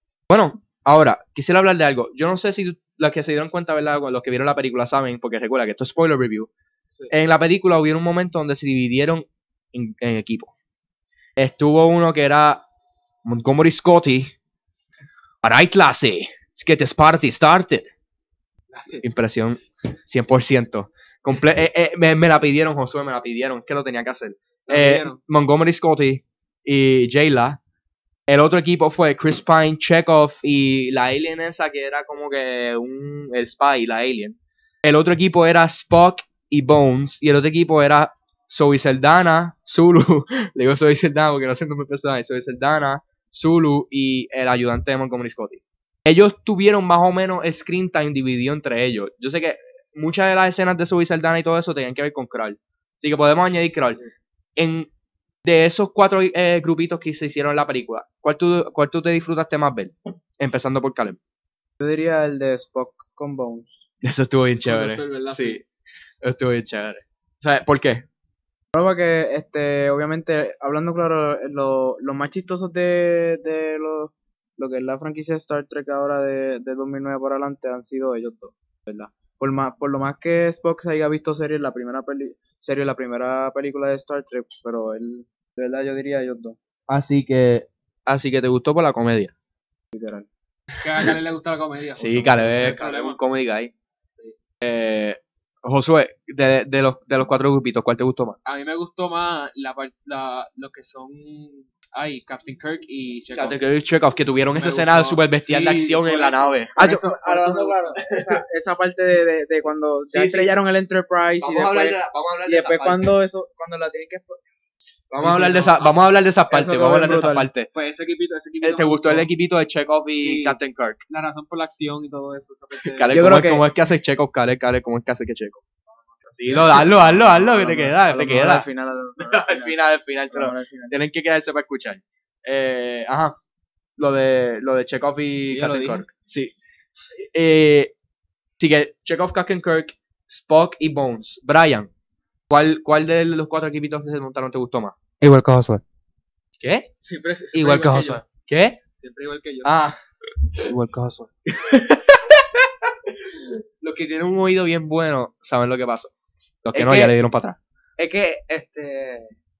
bueno, ahora, quisiera hablar de algo. Yo no sé si tú- los que se dieron cuenta, ¿verdad? Los que vieron la película saben, porque recuerda que esto es spoiler review. Sí. En la película hubo un momento donde se dividieron en, en equipos. Estuvo uno que era Montgomery Scotty. Alright, clase. Let's get this party started. Impresión 100%. Comple- eh, eh, me, me la pidieron, Josué, me la pidieron. Es que lo tenía que hacer. La Eh, pidieron. Montgomery Scotty y Jayla El otro equipo fue Chris Pine, Chekhov y la alien esa que era como que un el spy, la alien. El otro equipo era Spock y Bones y el otro equipo era Zoe Saldana, Zulu, le digo Zoe Saldana porque no sé cómo personaje, Zoe Saldana, Zulu y el ayudante de Montgomery Scotty. Ellos tuvieron más o menos el screen time dividido entre ellos. Yo sé que muchas de las escenas de Zoe Saldana y todo eso tenían que ver con Kral. Así que podemos añadir Kral. En, de esos cuatro eh, grupitos que se hicieron en la película, ¿cuál tú, ¿cuál tú te disfrutaste más ver? Empezando por Caleb. Yo diría el de Spock con Bones. Eso estuvo bien chévere. Doctor, ¿verdad? Sí, estuvo bien chévere. O sea, ¿por qué? Prueba que, este, obviamente, hablando claro, lo- los más chistosos de, de lo, lo que es la franquicia de Star Trek ahora de, de 2009 por adelante han sido ellos dos, ¿verdad? Por, más, por lo más que Spock se haya visto serio en la primera peli, serio en la primera película de Star Trek, pero él, de verdad yo diría ellos dos, Así que, así que te gustó por la comedia. literal. Que a Karen le gusta la comedia. Pues, Sí, No Caleb hay es Caleb es un problema. comedy guy. Eh, Josué, de, de los, de los cuatro grupitos, ¿cuál te gustó más? A mí me gustó más la, par- la, lo que son. Ay, Captain Kirk y Chekhov. Fíjate que Chekhov, que tuvieron Me esa escena gustó. súper bestial de Sí, acción en por la eso. nave. Ah, Por yo- eso- por hablando eso me claro, esa, esa parte de, de, de cuando Sí, ya sí. estrellaron el Enterprise y después, vamos a hablar y después cuando eso, cuando la tienen que explotar. Vamos a Sí, sí, hablar de no, esa, ah, vamos a hablar de esa parte, quedó vamos a hablar de esa brutal. parte. Pues ese equipito, ese equipito. Eh, ¿Te me gustó el equipito de Chekhov y Sí. Captain Kirk? La razón por la acción y todo eso. esa parte de- Cale, Yo ¿cómo, creo es, que- ¿Cómo es que hace Chekhov, Cale, Cale? ¿Cómo es que hace que Chekhov? Sí, no, hazlo, hazlo, hazlo, que te queda, te Al queda. final, a lo mejor Al final, al final, a te lo lo- mejor al final. tienen que quedarse para escuchar. Eh, ajá, lo de, lo de Chekhov y Sí, ya lo Captain dije. Kirk. Sí. Eh, sí que Chekhov, Captain Kirk, Spock y Bones. Brian, ¿cuál, ¿cuál de los cuatro equipitos que se montaron te gustó más? Igual que Josué. ¿Qué? Siempre, siempre Igual que yo. Josué. ¿Qué? Siempre igual que yo. Ah. Igual que Josué. los que tienen un oído bien bueno saben lo que pasó. Los que Es no, que- ya le dieron para atrás. Es que, este.